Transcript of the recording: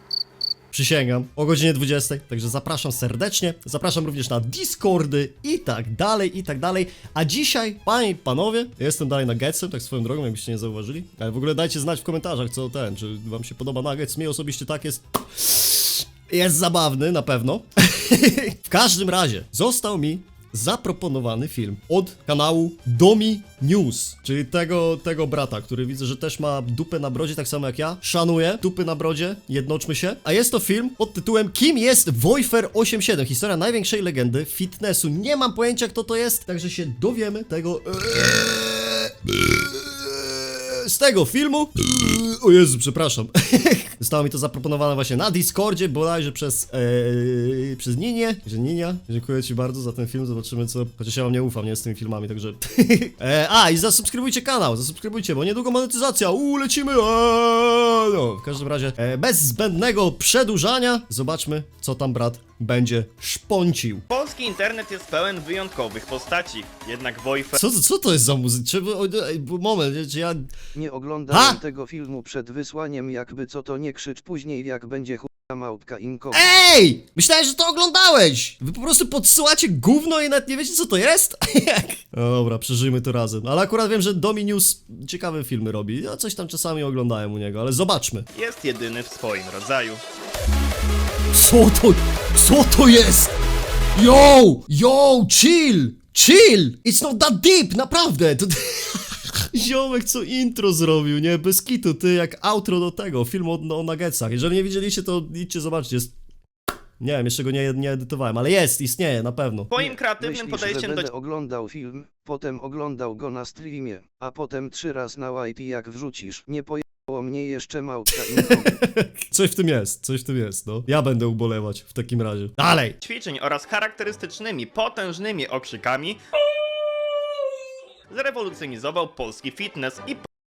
Przysięgam, o godzinie 20, także zapraszam serdecznie. Zapraszam również na Discordy i tak dalej, i tak dalej. A dzisiaj, panie i panowie, jestem dalej na Getsem, tak swoją drogą, jakbyście nie zauważyli. Ale w ogóle dajcie znać w komentarzach, co ten, czy wam się podoba Nuggets. Mi osobiście tak jest. Jest zabawny, na pewno. w każdym razie, został mi zaproponowany film od kanału Domi News, czyli tego, tego brata, który widzę, że też ma dupę na brodzie, tak samo jak ja. Szanuję dupy na brodzie, jednoczmy się. A jest to film pod tytułem Kim jest Wojfer 87? Historia największej legendy fitnessu. Nie mam pojęcia, kto to jest, także się dowiemy tego. z tego filmu. O Jezu, przepraszam. Zostało mi to zaproponowane właśnie na Discordzie, bodajże przez, e, przez Ninię. Że Ninia, dziękuję Ci bardzo za ten film, zobaczymy co... Chociaż ja wam nie ufam, nie, z tymi filmami, także... e, a, i zasubskrybujcie kanał, zasubskrybujcie, bo niedługo monetyzacja, uuu, lecimy! Eee, no, w każdym razie, e, bez zbędnego przedłużania, zobaczmy, co tam brat będzie szponcił. Polski internet jest pełen wyjątkowych postaci, jednak Wojfer Co, co to jest za muzyka? Moment, czy ja... Nie oglądałem Ha! tego filmu przed wysłaniem, jakby co to nie krzycz później, jak będzie chuja małpka inko. Ej! Myślałem, że to oglądałeś! Wy po prostu podsyłacie gówno i nawet nie wiecie, co to jest? no dobra, przeżyjmy to razem. Ale akurat wiem, że Dominius ciekawe filmy robi. Ja coś tam czasami oglądałem u niego, ale zobaczmy. jest jedyny w swoim rodzaju. Co to... Co to jest? Yo! Yo! Chill! Chill! It's not that deep! Naprawdę! To... Ziomek, co intro zrobił, nie? Bez kitu, ty jak outro do tego, filmu o, o nuggetsach. Jeżeli nie widzieliście, to idźcie zobaczcie, jest... Nie wiem, jeszcze go nie, nie edytowałem, ale jest, istnieje, na pewno. Swoim kreatywnym Myślisz, że podejściem do będę oglądał film, potem oglądał go na streamie, a potem trzy raz na YT jak wrzucisz. Nie pojechało mnie jeszcze małpka inko. Coś w tym jest, coś w tym jest, no. Ja będę ubolewać w takim razie. Dalej! ćwiczeń oraz charakterystycznymi, potężnymi okrzykami zrewolucjonizował polski fitness i